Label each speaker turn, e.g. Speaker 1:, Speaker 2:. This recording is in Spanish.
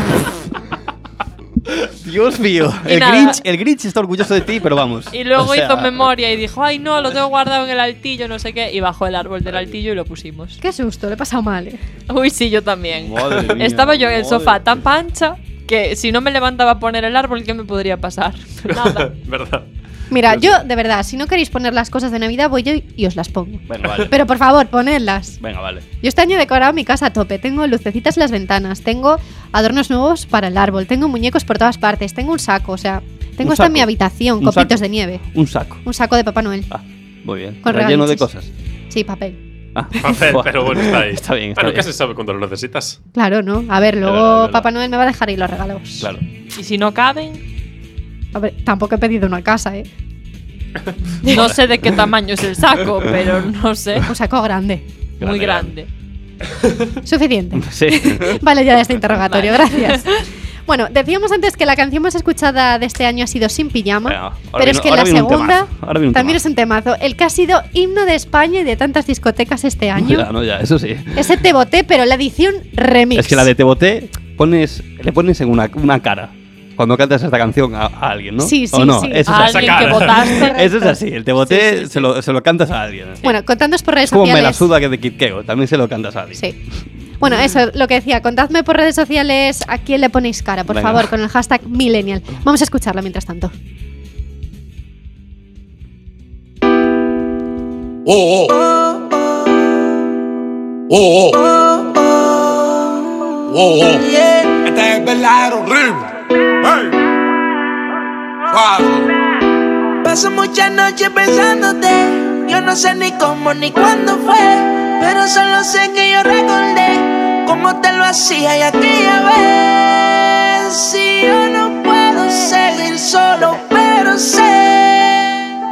Speaker 1: Dios mío,
Speaker 2: Y
Speaker 1: el
Speaker 2: nada.
Speaker 1: Grinch, el Grinch está orgulloso de ti, pero vamos.
Speaker 2: Y luego
Speaker 1: o sea,
Speaker 2: hizo memoria y dijo, ay no, lo tengo guardado en el altillo, no sé qué. Y bajó el árbol del altillo y lo pusimos.
Speaker 3: Qué susto, le he pasado mal. eh.
Speaker 2: Uy, sí, yo también.
Speaker 1: madre mía,
Speaker 2: Estaba yo en el
Speaker 1: madre
Speaker 2: sofá
Speaker 1: mía.
Speaker 2: tan pancha que si no me levantaba a poner el árbol, ¿qué me podría pasar? Nada.
Speaker 4: ¿Verdad?
Speaker 3: Mira, yo, de verdad, si no queréis poner las cosas de Navidad, voy yo y os las pongo.
Speaker 1: Venga, vale.
Speaker 3: Pero por favor, ponedlas.
Speaker 1: Venga, vale.
Speaker 3: Yo este año he decorado mi casa a tope. Tengo lucecitas en las ventanas, tengo adornos nuevos para el árbol, tengo muñecos por todas partes, tengo un saco, o sea, tengo
Speaker 1: Un
Speaker 3: hasta en
Speaker 1: saco.
Speaker 3: mi habitación,
Speaker 1: Un
Speaker 3: copitos
Speaker 1: saco.
Speaker 3: de nieve,
Speaker 1: Un saco.
Speaker 3: un saco de Papá Noel.
Speaker 1: Ah, muy bien.
Speaker 3: Con
Speaker 1: Relleno de
Speaker 3: regalitos.
Speaker 1: cosas.
Speaker 3: Sí, papel.
Speaker 1: Ah.
Speaker 4: Papel,
Speaker 1: Buah.
Speaker 4: pero bueno, está ahí.
Speaker 1: Está bien, está
Speaker 4: Bueno,
Speaker 1: bien.
Speaker 4: ¿qué se sabe cuando lo necesitas?
Speaker 3: Claro, ¿no? A ver, luego
Speaker 1: Claro, claro.
Speaker 3: Papá Noel me va a dejar ahí los regalos.
Speaker 1: Claro.
Speaker 2: Y si no caben,
Speaker 3: A ver, tampoco he pedido una casa, ¿eh?
Speaker 2: no sé de qué tamaño es el saco, pero no sé.
Speaker 3: Un saco grande.
Speaker 2: Muy
Speaker 1: Grande,
Speaker 2: grande.
Speaker 3: Suficiente.
Speaker 1: Sí.
Speaker 3: Vale, ya de este interrogatorio,
Speaker 2: Vale.
Speaker 3: gracias. Bueno, decíamos antes que la canción más escuchada de este año ha sido Sin Pijama,
Speaker 1: Venga, ahora
Speaker 3: pero
Speaker 1: viene-
Speaker 3: es que
Speaker 1: ahora
Speaker 3: la
Speaker 1: viene un
Speaker 3: segunda
Speaker 1: temazo, ahora viene un
Speaker 3: también es
Speaker 1: temazo.
Speaker 3: un temazo, el que ha sido himno de España y de tantas discotecas este
Speaker 1: Ya,
Speaker 3: año.
Speaker 1: no, ya, eso sí.
Speaker 3: Ese Te Boté, pero la edición remix.
Speaker 1: Es que la de Te Boté pones, le pones en una, una cara cuando cantas esta canción a, a alguien, ¿no?
Speaker 3: Sí, sí,
Speaker 1: ¿O no?
Speaker 3: sí.
Speaker 1: Eso
Speaker 2: A
Speaker 1: es así.
Speaker 2: alguien que
Speaker 4: sacar.
Speaker 2: votaste.
Speaker 1: Eso es así. El Te Boté Se, lo, se lo cantas a alguien.
Speaker 3: Pues, Bueno, contándonos por redes
Speaker 1: es como me
Speaker 3: sociales.
Speaker 1: la suda que de Kid Keo, también se lo cantas a alguien.
Speaker 3: Sí. Bueno, eso, lo que decía, contadme por redes sociales a quién le ponéis cara, por
Speaker 1: Venga.
Speaker 3: favor, con el hashtag millennial. Vamos a escucharla mientras tanto.
Speaker 5: Esta Este es verdadero horrible. Hey. Paso muchas noches pensándote. Yo no sé ni cómo ni cuándo fue. Pero solo sé que yo recordé cómo te lo hacía y aquella vez. Si yo no puedo seguir solo, pero sé